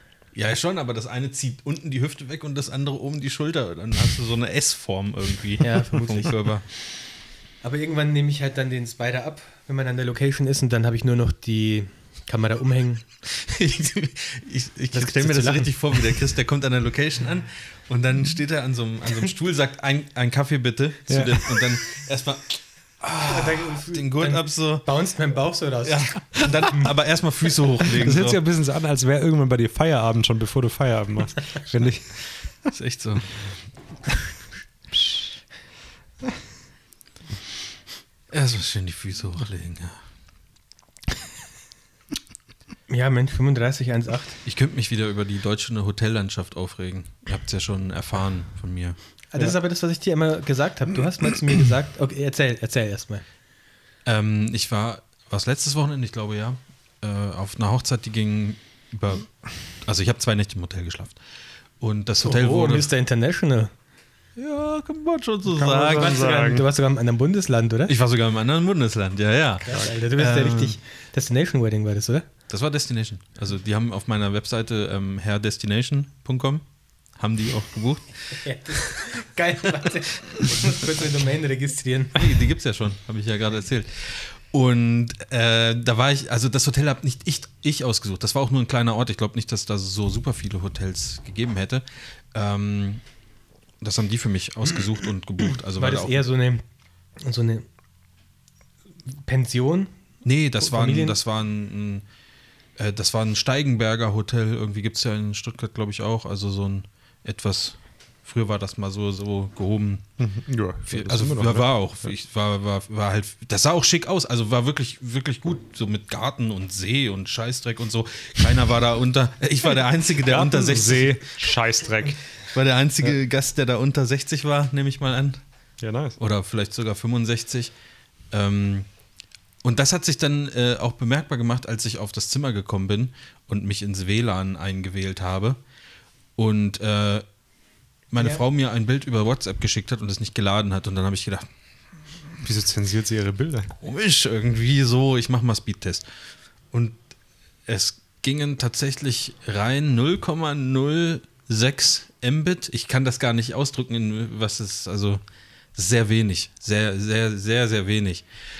Ja, schon, aber das eine zieht unten die Hüfte weg und das andere oben die Schulter. Dann hast du so eine S-Form irgendwie Ja, vermutlich. vom Körper. Aber irgendwann nehme ich halt dann den Spider ab, wenn man an der Location ist und dann habe ich nur noch die Kamera umhängen. ich ich, ich Das stelle mir zu das so lachen. richtig vor, wie der Chris, der kommt an der Location an und dann steht er an so einem, an so einem Stuhl, sagt ein, ein Kaffee bitte zu Ja. dem, und dann erstmal Ah, den Gurt Dann ab so. Bounced mein Bauch so raus. Ja, und dann aber erstmal Füße hochlegen. Das hört sich so. ja ein bisschen so an, als wäre irgendwann bei dir Feierabend schon, bevor du Feierabend machst. Wenn ich, ist echt so. Erstmal schön die Füße hochlegen. Ja. Ja, Mensch, 35, 1,8. Ich könnte mich wieder über die deutsche Hotellandschaft aufregen. Ihr habt es ja schon erfahren von mir. Ah, Das ist aber das, was ich dir immer gesagt habe. Du hast mal zu mir gesagt, okay, erzähl, erzähl erstmal. Ähm, ich war, was letztes Wochenende, ich glaube ja, äh, auf einer Hochzeit, die ging über, also ich habe zwei Nächte im Hotel geschlafen. Und das Hotel oh, wurde. Mr. International. Ja, kann man schon so Du warst, sogar, du warst sogar in einem Bundesland, oder? Ich war sogar im anderen Bundesland, ja, ja. Krass, Alter, du bist ja Ähm. richtig. Destination Wedding war das, oder? Das war Destination. Also die haben auf meiner Webseite ähm, herrdestination.com haben die auch gebucht. Ja, geil, warte. Ich muss kurz eine Domain registrieren. Nee, die gibt es ja schon, habe ich ja gerade erzählt. Und äh, da war ich, also das Hotel habe nicht ich, ich ausgesucht. Das war auch nur ein kleiner Ort. Ich glaube nicht, dass da so super viele Hotels gegeben hätte. Ähm, das haben die für mich ausgesucht und gebucht. Also war weil da das auch- eher so eine, so eine Pension? Nee, das war, ein, Familien? das war ein, ein, äh, das war ein Steigenberger Hotel. Irgendwie gibt es ja in Stuttgart, glaube ich, auch. Also so ein etwas, früher war das mal so, so gehoben. ja, Viel- Also ne? war, war auch, ich war, war, war halt, das sah auch schick aus, also war wirklich, wirklich gut, so mit Garten und See und Scheißdreck und so. Keiner war da unter, ich war der Einzige, der unter 60, See, Scheißdreck. war der einzige Gast, der da unter 60 war, nehme ich mal an Ja, nice. oder vielleicht sogar 65. Ähm, und das hat sich dann äh, auch bemerkbar gemacht, als ich auf das Zimmer gekommen bin und mich ins WLAN eingewählt habe und äh, meine Ja. Frau mir ein Bild über WhatsApp geschickt hat und es nicht geladen hat. Und dann habe ich gedacht, Wieso zensiert sie ihre Bilder? komisch, irgendwie so, ich mache mal Speedtest. Und es gingen tatsächlich rein 0,06 Mbit. Ich kann das gar nicht ausdrücken, in was es, also sehr wenig, sehr, sehr, sehr, sehr wenig.